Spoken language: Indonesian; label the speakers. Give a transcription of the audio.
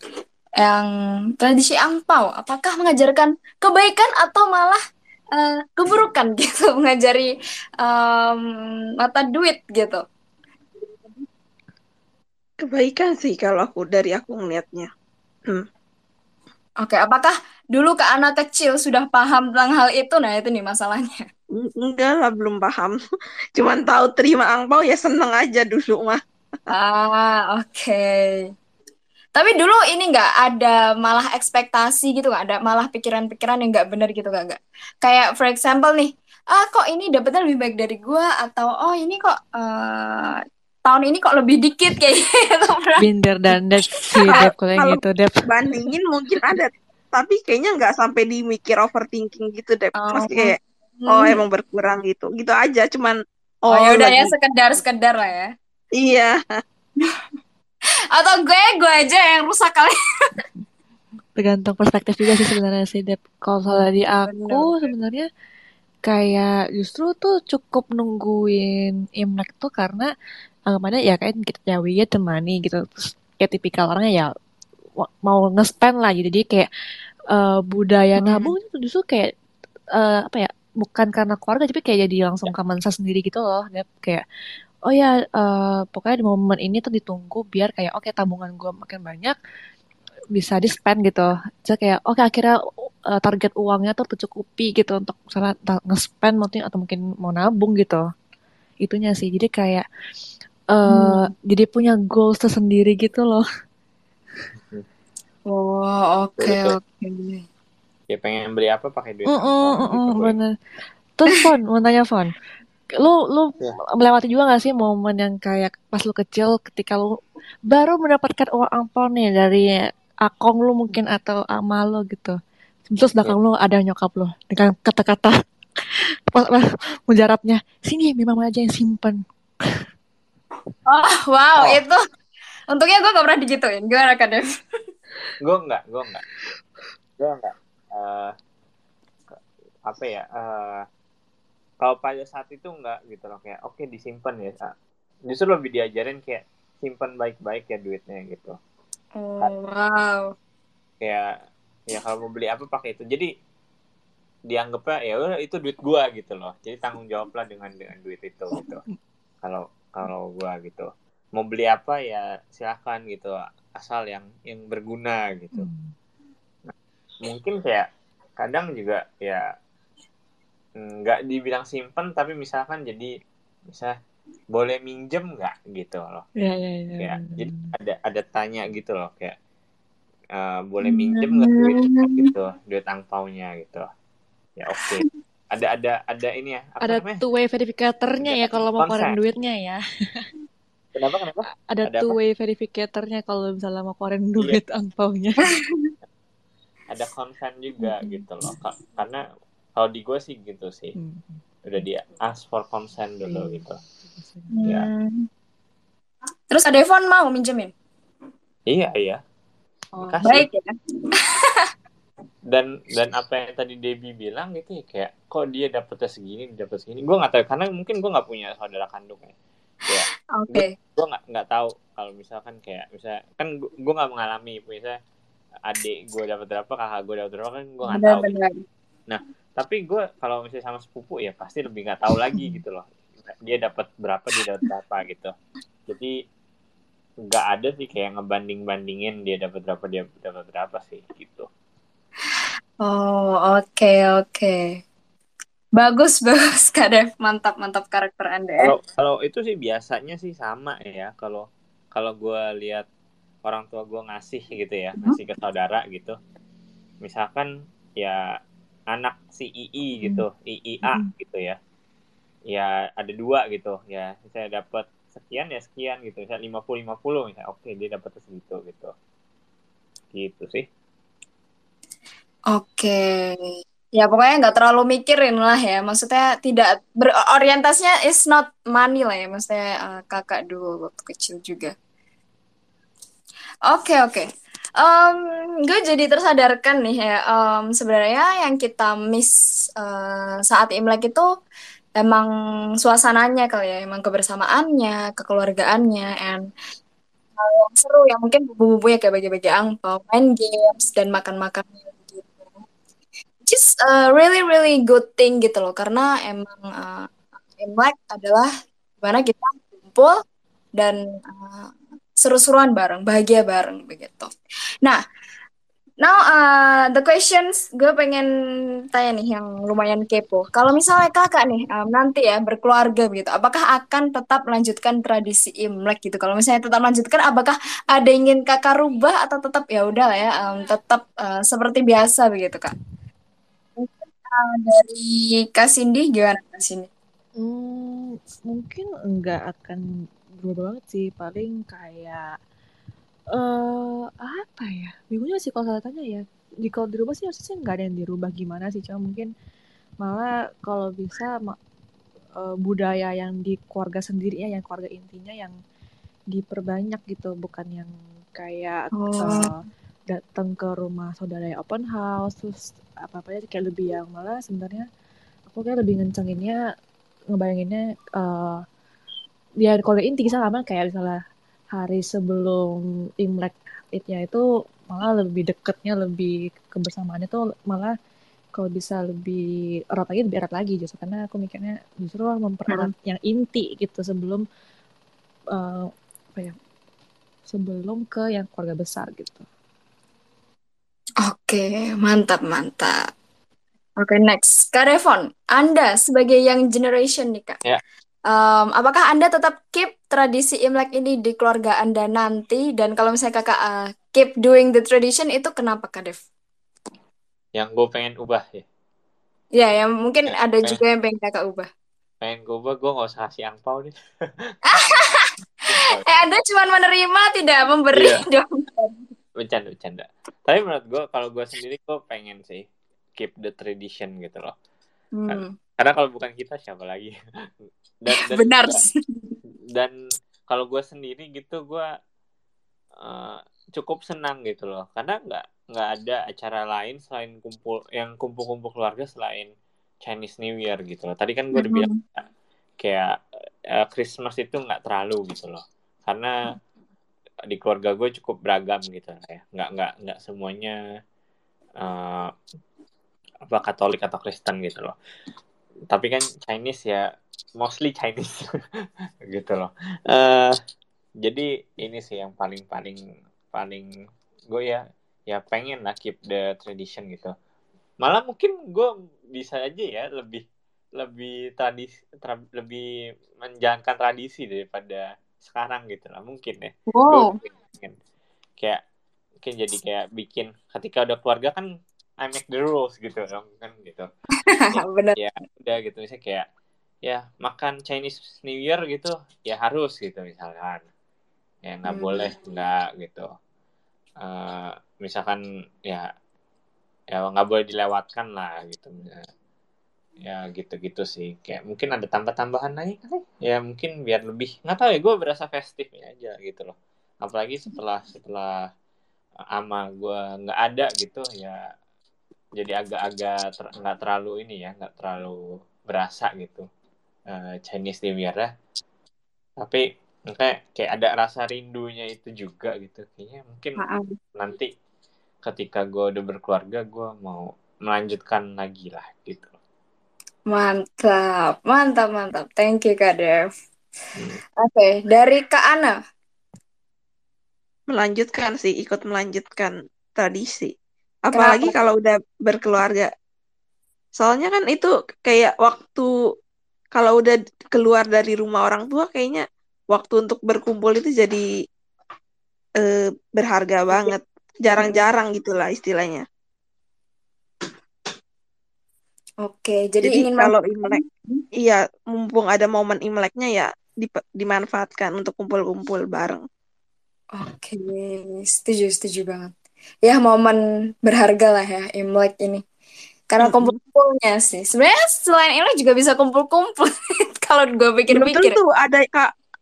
Speaker 1: Yang tradisi angpau apakah mengajarkan kebaikan atau malah uh, keburukan gitu? Mengajari um, mata duit gitu.
Speaker 2: Kebaikan sih kalau aku dari aku ngelihatnya hmm.
Speaker 1: Oke, apakah dulu ke anak kecil sudah paham tentang hal itu? Nah, itu nih masalahnya.
Speaker 2: Enggak lah, belum paham. Cuman tahu terima angpau ya seneng aja dulu mah.
Speaker 1: Ah, oke. Okay. Tapi dulu ini nggak ada malah ekspektasi gitu nggak ada malah pikiran-pikiran yang nggak benar gitu nggak Kayak for example nih, ah kok ini dapetnya lebih baik dari gua atau oh ini kok uh, tahun ini kok lebih dikit kayak gitu.
Speaker 3: Binder dan Dep sih Dep kalau gitu Dep.
Speaker 2: Bandingin mungkin ada, tapi kayaknya nggak sampai dimikir overthinking gitu Dep. Oh. Kayak oh emang berkurang gitu, gitu aja. Cuman
Speaker 1: oh, oh ya udah ya sekedar sekedar lah ya.
Speaker 2: Iya.
Speaker 1: Atau gue gue aja yang rusak kali.
Speaker 3: Tergantung perspektif juga sih sebenarnya sih Dep. Kalau dari aku sebenarnya kayak justru tuh cukup nungguin Imlek tuh karena anggapannya ya kayak ya temani gitu. Terus kayak tipikal orangnya ya mau nge-spend lah gitu. Jadi kayak uh, budaya hmm. nabung itu justru kayak uh, apa ya bukan karena keluarga tapi kayak jadi langsung common sense sendiri gitu loh. Kayak oh ya uh, pokoknya di momen ini tuh ditunggu biar kayak oke okay, tabungan gue makin banyak bisa di spend gitu. Jadi kayak oke okay, akhirnya uh, target uangnya tuh tercukupi gitu untuk misalnya nge-spend mungkin atau mungkin mau nabung gitu. Itunya sih. Jadi kayak uh, hmm. jadi punya goals tersendiri gitu loh.
Speaker 1: Oh oke okay, oke. Okay.
Speaker 4: Ya pengen beli apa pakai duit.
Speaker 3: Mm -mm, mm -mm, bener. Terus Fon, mau tanya Fon, lu lu ya. melewati juga gak sih momen yang kayak pas lu kecil ketika lu baru mendapatkan uang ampau nih dari akong lu mungkin atau ama lo gitu. Terus belakang ya. lu ada nyokap lu dengan kata-kata mujarabnya sini memang aja yang simpen
Speaker 1: Oh, wow, oh. itu. Untungnya gue gak pernah digituin. Gimana, Kak Dev?
Speaker 4: gue enggak, gue enggak. Gue enggak. Uh, apa ya, uh, kalau pada saat itu enggak gitu loh. Kayak, oke okay, disimpan ya. Justru lebih diajarin kayak, simpan baik-baik ya duitnya gitu.
Speaker 1: Oh, wow.
Speaker 4: Kayak, ya kalau mau beli apa pakai itu. Jadi, dianggapnya ya itu duit gua gitu loh. Jadi tanggung jawab lah dengan dengan duit itu gitu. Kalau kalau gua gitu. Mau beli apa ya silahkan gitu asal yang yang berguna gitu. Hmm. nah, mungkin kayak kadang juga ya nggak dibilang simpen tapi misalkan jadi bisa boleh minjem nggak gitu loh.
Speaker 3: Ya, ya, ya,
Speaker 4: kayak ya, jadi ada ada tanya gitu loh kayak uh, boleh minjem nggak duit gitu duit angpaunya gitu. Ya oke. okay ada ada ada ini ya
Speaker 3: ada namanya? two way verifikatornya ya kalau mau keluarin duitnya ya
Speaker 4: kenapa kenapa
Speaker 3: ada, ada two way verificatornya kalau misalnya mau keluarin iya. duit iya. angpaunya
Speaker 4: ada konsen juga hmm. gitu loh karena kalau di gue sih gitu sih hmm. udah dia ask for consent dulu hmm. gitu
Speaker 1: hmm. ya terus ada phone mau minjemin
Speaker 4: iya iya
Speaker 1: oh, baik ya
Speaker 4: dan dan apa yang tadi Debbie bilang gitu ya kayak kok dia dapetnya segini dapat segini. Gue nggak tahu karena mungkin gue nggak punya saudara kandung ya.
Speaker 1: Kayak okay.
Speaker 4: gue nggak nggak tahu kalau misalkan kayak misal kan gue nggak mengalami misalnya adik gue dapat berapa kakak gue dapat berapa kan gue nggak tahu. nah tapi gue kalau misalnya sama sepupu ya pasti lebih nggak tahu lagi gitu loh. Dia dapat berapa dia dapat berapa gitu. Jadi nggak ada sih kayak ngebanding bandingin dia dapat berapa dia dapat berapa sih gitu
Speaker 1: Oh, oke oke. Bagus bagus Kak Dev, mantap mantap karakter Anda.
Speaker 4: Kalau kalau itu sih biasanya sih sama ya. Kalau kalau gue lihat orang tua gue ngasih gitu ya, hmm? ngasih ke saudara gitu. Misalkan ya anak si II gitu, hmm. IIA hmm. gitu ya. Ya ada dua gitu ya. Saya dapat sekian ya sekian gitu. Saya 50 50 misalnya. Oke, dia dapat segitu gitu. Gitu sih.
Speaker 1: Oke. Ya pokoknya nggak terlalu mikirin lah ya. Maksudnya tidak berorientasinya is not money lah ya. Maksudnya uh, kakak dulu waktu kecil juga. Oke oke. Um, gue jadi tersadarkan nih ya. Um, sebenarnya yang kita miss uh, saat Imlek itu emang suasananya kali ya. Emang kebersamaannya, kekeluargaannya, and yang seru yang mungkin bumbu-bumbu ya kayak bagi-bagi angpau, main games dan makan-makan is a really really good thing gitu loh karena emang uh, Imlek adalah di mana kita kumpul dan uh, seru-seruan bareng, bahagia bareng begitu. Nah, Now, uh, the questions gue pengen tanya nih yang lumayan kepo. Kalau misalnya kakak nih um, nanti ya berkeluarga gitu, apakah akan tetap melanjutkan tradisi Imlek gitu? Kalau misalnya tetap melanjutkan, apakah ada ingin kakak rubah atau tetap ya udah lah ya, um, tetap uh, seperti biasa begitu kak? Dari Kak Cindy gimana Kak Cindy?
Speaker 3: Hmm, mungkin enggak akan berubah banget sih, paling kayak uh, apa ya, bingungnya sih kalau saya tanya ya, di kalau dirubah sih harusnya nggak ada yang dirubah gimana sih, cuma mungkin malah kalau bisa uh, budaya yang di keluarga sendiri ya, yang keluarga intinya yang diperbanyak gitu, bukan yang kayak, oh. uh, datang ke rumah saudara yang open house, terus apa-apanya kayak lebih yang malah sebenarnya aku kayak lebih ngencenginnya ngebayanginnya uh, ya kalau inti sama kayak misalnya hari sebelum Imlek itnya itu malah lebih deketnya lebih kebersamaannya tuh malah kalau bisa lebih erat lagi lebih erat lagi justru karena aku mikirnya justru mempererat hmm. yang inti gitu sebelum uh, apa ya sebelum ke yang keluarga besar gitu.
Speaker 1: Oke, mantap mantap. Oke, next. Kak Devon, Anda sebagai young generation nih Kak.
Speaker 4: Ya.
Speaker 1: Um, apakah Anda tetap keep tradisi Imlek ini di keluarga Anda nanti? Dan kalau misalnya kakak uh, keep doing the tradition, itu kenapa Kak Dev?
Speaker 4: Yang gue pengen ubah ya?
Speaker 1: Ya, yang mungkin ya, ada pengen, juga yang pengen kakak ubah.
Speaker 4: Pengen gue ubah, gue gak usah kasih angpau deh.
Speaker 1: eh, Anda cuma menerima, tidak memberi iya. dong.
Speaker 4: Bercanda, bercanda. Tapi menurut gue, kalau gue sendiri, gue pengen sih keep the tradition gitu loh. Hmm. Karena kalau bukan kita, siapa lagi?
Speaker 1: dan, dan benar
Speaker 4: dan kalau gue sendiri gitu gue uh, cukup senang gitu loh karena nggak nggak ada acara lain selain kumpul yang kumpul-kumpul keluarga selain Chinese New Year gitu loh tadi kan gue udah mm -hmm. bilang kayak uh, Christmas itu nggak terlalu gitu loh karena di keluarga gue cukup beragam gitu ya nggak nggak nggak semuanya uh, apa Katolik atau Kristen gitu loh. Tapi kan Chinese ya mostly Chinese gitu loh. Uh, jadi ini sih yang paling paling paling gue ya ya pengen lah keep the tradition gitu. Malah mungkin gue bisa aja ya lebih lebih tradisi tra, lebih menjalankan tradisi daripada sekarang gitu lah mungkin ya.
Speaker 1: Wow.
Speaker 4: mungkin, kayak mungkin jadi kayak bikin ketika udah keluarga kan I make the rules gitu kan gitu.
Speaker 1: Ya, benar
Speaker 4: ya udah gitu misalnya kayak ya makan Chinese New Year gitu ya harus gitu misalkan. Ya nggak hmm. boleh nggak gitu. Uh, misalkan ya ya nggak boleh dilewatkan lah gitu ya gitu-gitu sih. Kayak mungkin ada tambah-tambahan lagi kali. Ya mungkin biar lebih nggak tahu ya gue berasa festif aja gitu loh. Apalagi setelah setelah ama gue nggak ada gitu ya jadi agak-agak nggak ter terlalu ini ya nggak terlalu berasa gitu. Uh, Chinese New Year ya. Tapi kayak kayak ada rasa rindunya itu juga gitu. Kayaknya mungkin Maaf. nanti ketika gue udah berkeluarga gue mau melanjutkan lagi lah gitu
Speaker 1: mantap mantap mantap. Thank you kak Dev. Hmm. oke okay. dari kak Ana.
Speaker 2: Melanjutkan sih ikut melanjutkan tradisi. Apalagi Kenapa? kalau udah berkeluarga. Soalnya kan itu kayak waktu kalau udah keluar dari rumah orang tua kayaknya waktu untuk berkumpul itu jadi uh, berharga banget. Jarang-jarang gitulah istilahnya
Speaker 1: Oke, jadi,
Speaker 2: jadi ingin kalau Imlek, iya mumpung ada momen Imleknya ya dimanfaatkan untuk kumpul-kumpul bareng.
Speaker 1: Oke, setuju setuju banget. Ya momen berharga lah ya Imlek ini. Karena kumpul-kumpulnya sih. Sebenarnya selain ini juga bisa kumpul-kumpul. Kalau gue pikir-pikir.
Speaker 2: Tentu ada kak